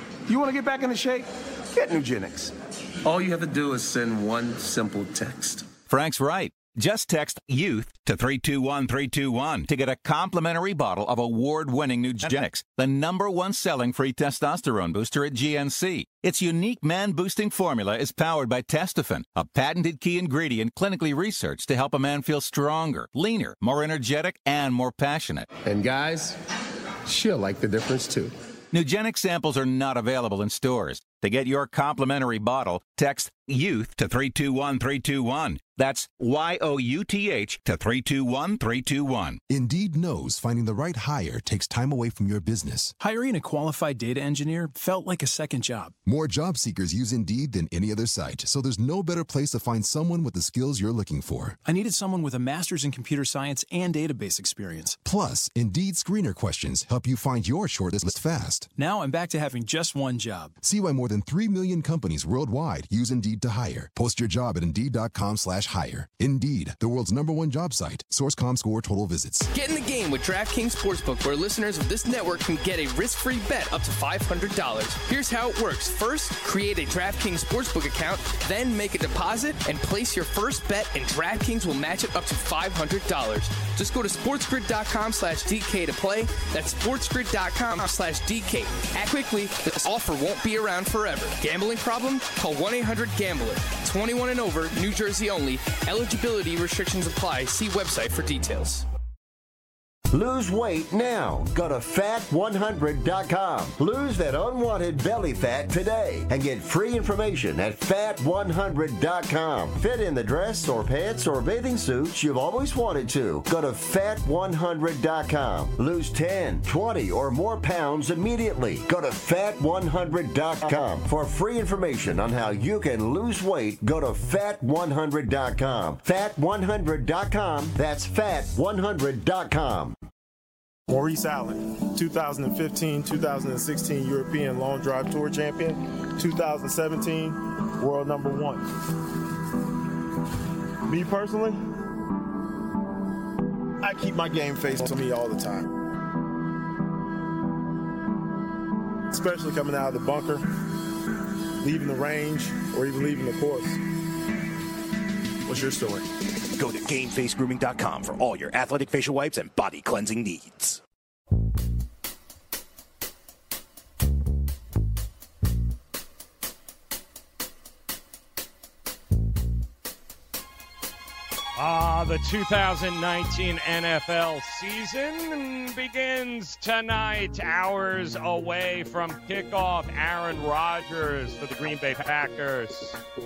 You want to get back into shape? Get Nugenix. All you have to do is send one simple text. Frank's right. Just text YOUTH to 321321 to get a complimentary bottle of award-winning Nugenix, the number one selling free testosterone booster at GNC. Its unique man-boosting formula is powered by Testofen, a patented key ingredient clinically researched to help a man feel stronger, leaner, more energetic, and more passionate. And guys, she'll like the difference too. Nugenix samples are not available in stores. To get your complimentary bottle, text YOUTH to 321321. That's Y O U T H to 321321. Indeed knows finding the right hire takes time away from your business. Hiring a qualified data engineer felt like a second job. More job seekers use Indeed than any other site, so there's no better place to find someone with the skills you're looking for. I needed someone with a master's in computer science and database experience. Plus, Indeed screener questions help you find your shortest list fast. Now I'm back to having just one job. See why more than 3 million companies worldwide use Indeed to hire. Post your job at Indeed.com slash hire. Indeed, the world's number one job site. Source.com score total visits. Get in the game with DraftKings Sportsbook, where listeners of this network can get a risk-free bet up to $500. Here's how it works. First, create a DraftKings Sportsbook account, then make a deposit and place your first bet, and DraftKings will match it up to $500. Just go to sportsgrid.com slash DK to play. That's sportsgrid.com slash DK. Act quickly. This offer won't be around forever. Gambling problem? Call 1-800-GAMBLER. 21 and over, New Jersey only. Eligibility restrictions apply. See website for details. Lose weight now. Go to fat100.com. Lose that unwanted belly fat today and get free information at fat100.com. Fit in the dress or pants or bathing suits you've always wanted to. Go to fat100.com. Lose 10, 20, or more pounds immediately. Go to fat100.com. For free information on how you can lose weight, go to fat100.com. Fat100.com. That's fat100.com. Maurice Allen, 2015 2016 European Long Drive Tour Champion, 2017 World Number One. Me personally, I keep my game face to me all the time. Especially coming out of the bunker, leaving the range, or even leaving the course. What's your story? Go to GameFaceGrooming.com for all your athletic facial wipes and body cleansing needs. Ah, the 2019 NFL season begins tonight, hours away from kickoff. Aaron Rodgers for the Green Bay Packers,